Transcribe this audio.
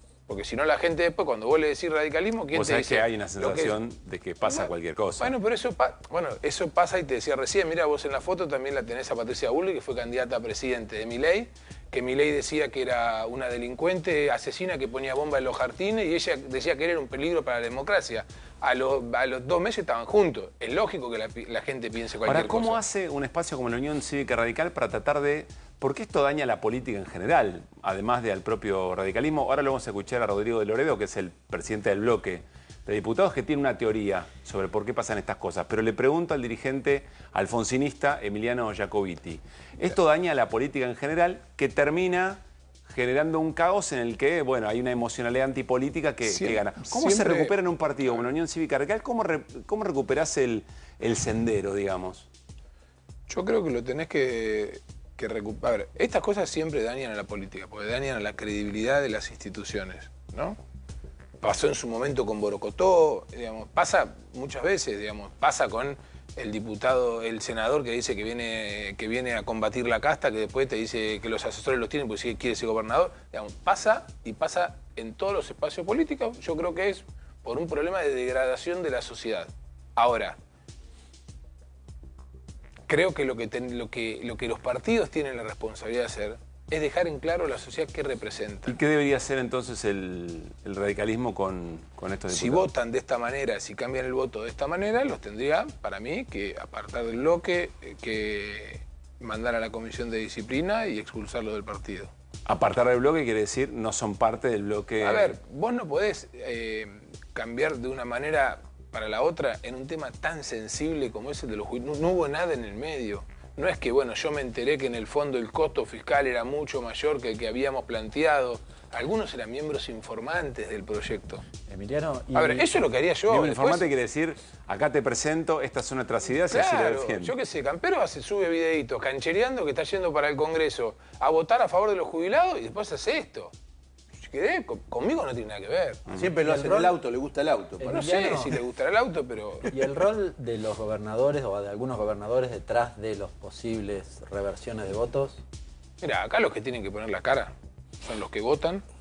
Porque si no la gente después, cuando vos le decís radicalismo, ¿quién Vos te dice? que hay una que sensación de que pasa Bueno, cualquier cosa. Bueno, pero eso, bueno, eso pasa y te decía recién, mira, vos en la foto también la tenés a Patricia Bullrich, que fue candidata a presidente de Milei, que Milei decía que era una delincuente asesina que ponía bomba en los jardines y ella decía que él era un peligro para la democracia. A, los- a los dos meses estaban juntos. Es lógico que la, gente piense cualquier Ahora, ¿cómo cosa. hace un espacio como la Unión Cívica Radical para tratar de... Porque esto daña la política en general, además del propio radicalismo. Ahora lo vamos a escuchar a Rodrigo de Loredo, que es el presidente del bloque de diputados, que tiene una teoría sobre por qué pasan estas cosas. Pero le pregunto al dirigente alfonsinista Emiliano Jacobiti. Esto daña a la política en general, que termina generando un caos en el que, bueno, hay una emocionalidad antipolítica que, que gana. ¿Cómo se recupera en un partido como la Unión Cívica Radical? ¿Cómo, re- cómo recuperás el, el sendero, digamos? Yo creo que lo tenés que, que recuperar. A ver, estas cosas siempre dañan a la política, porque dañan a la credibilidad de las instituciones, ¿no? Pasó en su momento con Borocotó, digamos, pasa muchas veces, digamos, pasa con el diputado, el senador que dice que viene, que viene a combatir la casta, que después te dice que los asesores los tienen porque si quiere ser gobernador, digamos, pasa y pasa en todos los espacios políticos, yo creo que es por un problema de degradación de la sociedad. Ahora, creo que lo que, ten- lo que, lo que los partidos tienen la responsabilidad de hacer es dejar en claro la sociedad qué representa. ¿Y qué debería hacer entonces el, el radicalismo con, con estos Si diputados? votan de esta manera, si cambian el voto de esta manera, los tendría, para mí, que apartar del bloque, eh, que mandar a la comisión de disciplina y expulsarlo del partido. Apartar del bloque quiere decir no son parte del bloque. A ver, vos no podés eh, cambiar de una manera para la otra en un tema tan sensible como ese de los jubilados. No, no hubo nada en el medio. No es que, bueno, yo me enteré que en el fondo el costo fiscal era mucho mayor que el que habíamos planteado. Algunos eran miembros informantes del proyecto. Emiliano, y A ver, eso es lo que haría yo. Miembro Después- informante quiere decir, acá te presento, estas son nuestras ideas y así lo Claro, defiendo. yo qué sé, Campero hace, sube videitos canchereando que está yendo para el Congreso a votar a favor de los jubilados y después hace esto. Quedé, co- conmigo no tiene nada que ver. Siempre lo ¿Y el hace el auto, le gusta el auto. No para- sé si le gustará el auto, pero Y el rol de los gobernadores o de algunos gobernadores detrás de los posibles reversiones de votos. Mira, acá los que tienen que poner la cara son los que votan.